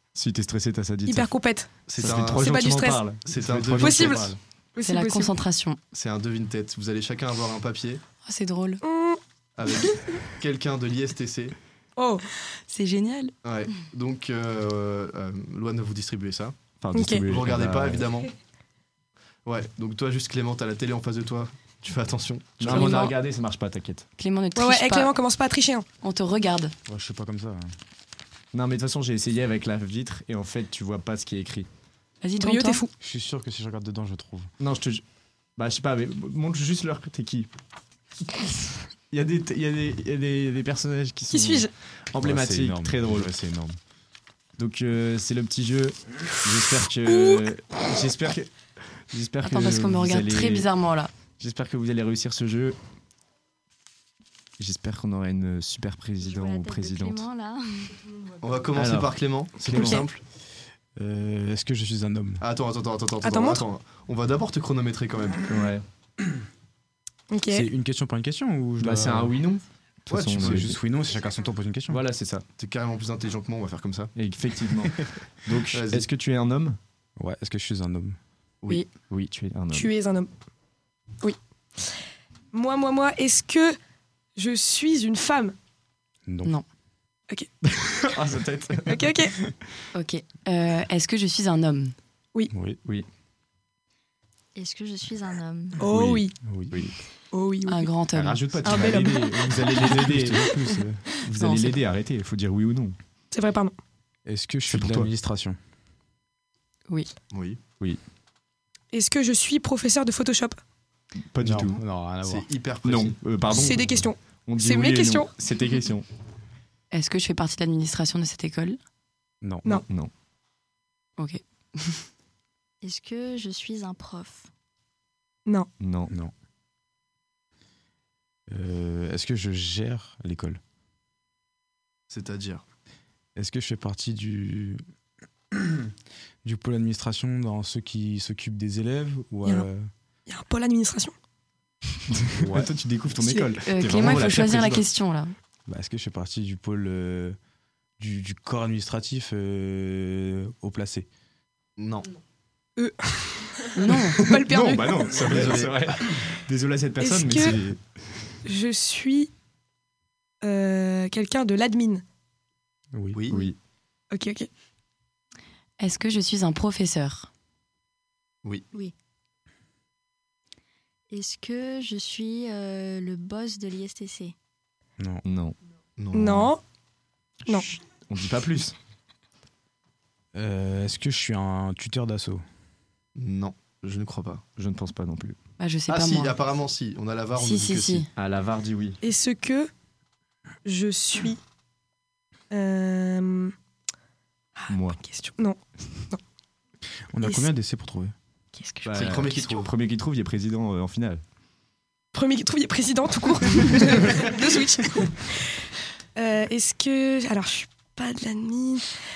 Si t'es stressé, t'as ça dit. Hyper compète. C'est Ça un- fait trois C'est jours pas que du tu m'en stress. parles. C'est Ça un fait trois devine- jours que tu m'en Possible. parles. C'est la concentration. C'est un devine tête. Vous allez chacun avoir un papier Oh, c'est drôle. avec quelqu'un de l'ISTC. Oh, c'est génial. Ouais. Donc, euh, euh, Loane, vous distribuez ça. Enfin, Ok. distribuer, Vous regardez bah, pas, ouais. évidemment. Ouais. Donc, toi, juste Clément, t'as la télé en face de toi. Tu fais attention. Tu Non, mais on a regardé, ça marche pas, t'inquiète. Clément ne Ouais, triche ouais, eh, pas. Clément commence pas à tricher. hein. On te regarde. je suis pas comme ça. hein. Non, mais de toute façon, j'ai essayé avec la vitre et en fait, tu vois pas ce qui est écrit. Vas-y, Brio, t'es fou. Je suis sûr que si je regarde dedans, je trouve. Non, je te. ju- Bah, je sais pas, mais montre juste leur t'es qui. Il y a des, il y a des, il y a des, il y a des personnages qui sont. Qui suis-je Ouais, c'est Emblématiques, énorme. très drôles. Ouais, c'est énorme. Donc, euh, c'est le petit jeu. J'espère que. J'espère que. J'espère Attends, que parce qu'on me vous regarde allez- très bizarrement là. J'espère que vous allez réussir ce jeu. J'espère qu'on aura une super président ou présidente. Clément, là. On va commencer Alors, par Clément. C'est plus Clément. Euh, simple. Est-ce que je suis un homme Attends, attends, attends, attends, attends. Attends, montre. On va d'abord te chronométrer quand même. Ouais. Ok. C'est une question par une question ou je Bah, dois- c'est un oui-non. De toute Ouais, façon, tu on peux est- juste oui non, c'est chacun son tour pose une question. Voilà, c'est ça. T'es carrément plus intelligent que moi, on va faire comme ça. Effectivement. Donc, Vas-y. est-ce que tu es un homme Ouais, est-ce que je suis un homme Oui. Oui, tu es un homme. Tu es un homme. Oui. Moi, moi, moi, est-ce que je suis une femme Non. Ok. ah, sa tête. Ok, ok. Ok. Euh, Est-ce que je suis un homme Oui. Oui. Oui. Est-ce que je suis un homme Oh oui. Oui. Oh oui. Un grand homme. Ah, Rajoute pas, tu un vas bel homme. l'aider. Vous allez les aider. euh, Vous Non, allez c'est l'aider, arrêtez. Il faut dire oui ou non. C'est vrai, pardon. Est-ce que je suis pour de toi. l'administration Oui. Oui. Oui. Est-ce que je suis professeur de Photoshop Pas du Non, tout. Non, rien à voir. C'est hyper Non, euh, pardon. C'est des questions. On dit C'est oui mes et non. questions. C'est tes questions. Est-ce que je fais partie de l'administration de cette école Non. Non. Non. Ok. Est-ce que je suis un prof Non. Non. Non. Euh, Est-ce que je gère l'école C'est-à-dire Est-ce que je fais partie du du pôle administration dans ceux qui s'occupent des élèves ou Il y a un- euh, Il y a un pôle administration. ouais. Toi, tu découvres ton C'est- école. euh, T'es Clément, vraiment il faut la choisir la présidente. question là. bah, Est-ce que je fais partie du pôle euh, du, du corps administratif euh, au placé Non. Euh. Non. Balle perdue. Non, bah non, c'est vrai, Désolé. c'est vrai. Désolé à cette personne, Est-ce mais que- c'est. Je suis euh, quelqu'un de l'admin. Oui. Oui. Ok, ok. Est-ce que je suis un professeur Oui. Est-ce que je suis euh, le boss de l'ISTC Non. Non. Non. Non. On dit pas plus. Euh, Est-ce que je suis un tuteur d'assaut Non, je ne crois pas. Je ne pense pas non plus. Bah, je sais ah pas si, moi. apparemment si. On a la VAR, on Si, nous dit si, que si. Ah, la VAR dit oui. Est-ce que je suis. euh, Ah, Moi. question. Non. non. On a Et combien c'est- d'essais pour trouver Qu'est-ce Bah, C'est le premier qui question. Le premier qui trouve, il est président euh, en finale. Premier qui trouve, il est président tout court. de Switch. Euh, Est-ce que. Alors, je suis pas de l'admin.